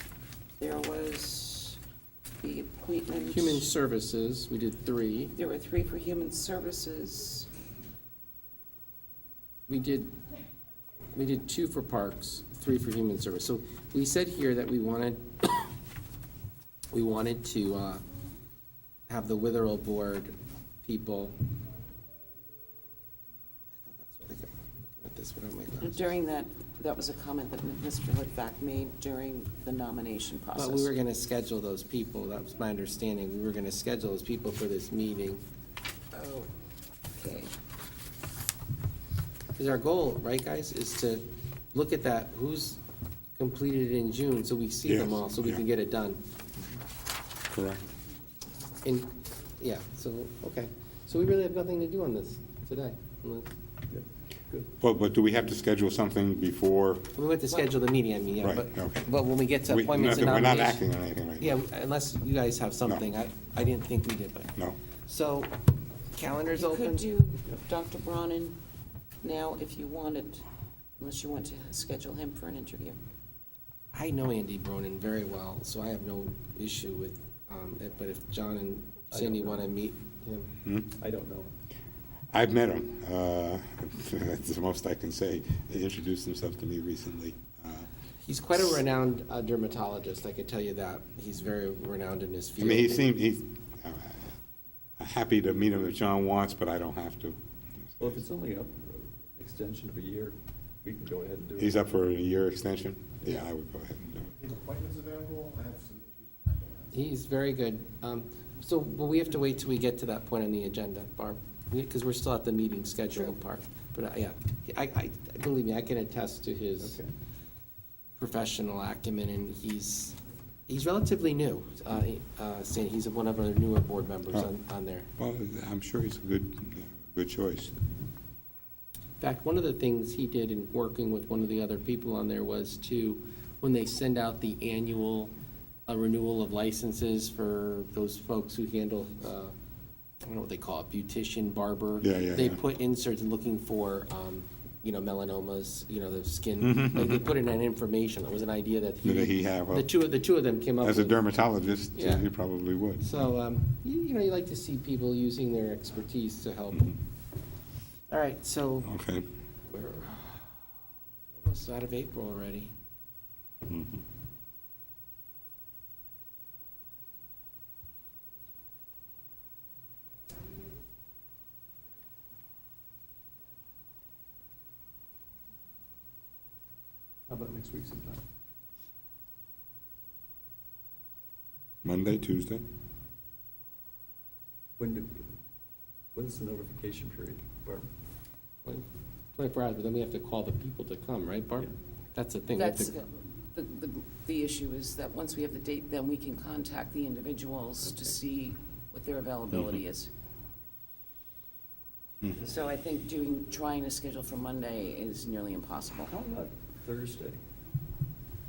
there was the appointment. Human Services, we did three. There were three for human services. We did, we did two for parks, three for human service. So we said here that we wanted, we wanted to uh, have the Witherell Board people. I thought that's what I kept looking at this, what am I glasses? During that, that was a comment that Mr. Litvak made during the nomination process. But we were going to schedule those people, that was my understanding. We were going to schedule those people for this meeting. Oh, okay. Because our goal, right, guys, is to look at that, who's completed in June, so we see them Yes, all, so we can yeah. get it done. Correct. And, yeah, so, okay. So we really have nothing to do on this today. unless- Well, but do we have to schedule something before? We went to schedule the meeting, I mean, yeah, Right, but, okay. but when we get to we- appointments and nothing- We're not nominations. acting on anything right now. Yeah, unless you guys have something. I, I didn't think we did, but. No. So, calendar's You open. could do Dr. Bronin now if you wanted, unless you want to schedule him for an interview. I know Andy Bronin very well, so I have no issue with um, it, but if John and I don't Cindy know. want to meet him, Hmm? I don't know. I've met him. uh, That's the most I can say. He introduced himself to me recently. Uh, he's quite a renowned uh, dermatologist, I could tell you that. He's very renowned in his I field. mean, he seemed, he's, uh, I'm happy to meet him if John wants, but I don't have to. Well, if it's only up, extension of a year, we can go ahead and do it. He's up for a year extension? Yeah, I would go ahead and do it. If appointments available, I have some issues. He's very good. Um, So, but we have to wait till we get to that point on the agenda, Barb, because we're still at the meeting schedule part. But, uh, yeah, I, I, believe me, I can attest to his Okay. professional acumen, and he's, he's relatively new. uh, uh, Sandy, he's one of our newer board members on, on there. Well, I'm sure he's a good, uh, good choice. In fact, one of the things he did in working with one of the other people on there was to, when they send out the annual uh, renewal of licenses for those folks who handle, uh, I don't know what they call it, beautician, barber. Yeah, yeah, They yeah. put inserts looking for, um, you know, melanomas, you know, the skin, like they put in an information, it was an idea that he. Mm-hmm. That he had, well, The two, the two of them came up with. As a dermatologist, Yeah. he probably would. So, um, you, you know, you like to see people using their expertise to help. Mm-hmm. All right, so Okay. we're almost out of April already. Mm-hmm. How about next week sometime? Monday, Tuesday? When do, when's the notification period, Barb? Twen- Twenty-four hours, but then we have to call the people to come, right, Barb? Yeah. That's the thing. we have That's, to- the, the, the issue is that once we have the date, then we can contact the individuals to see what their availability Mm-hmm. is. So I think doing, trying to schedule for Monday is nearly impossible. How about uh, Thursday?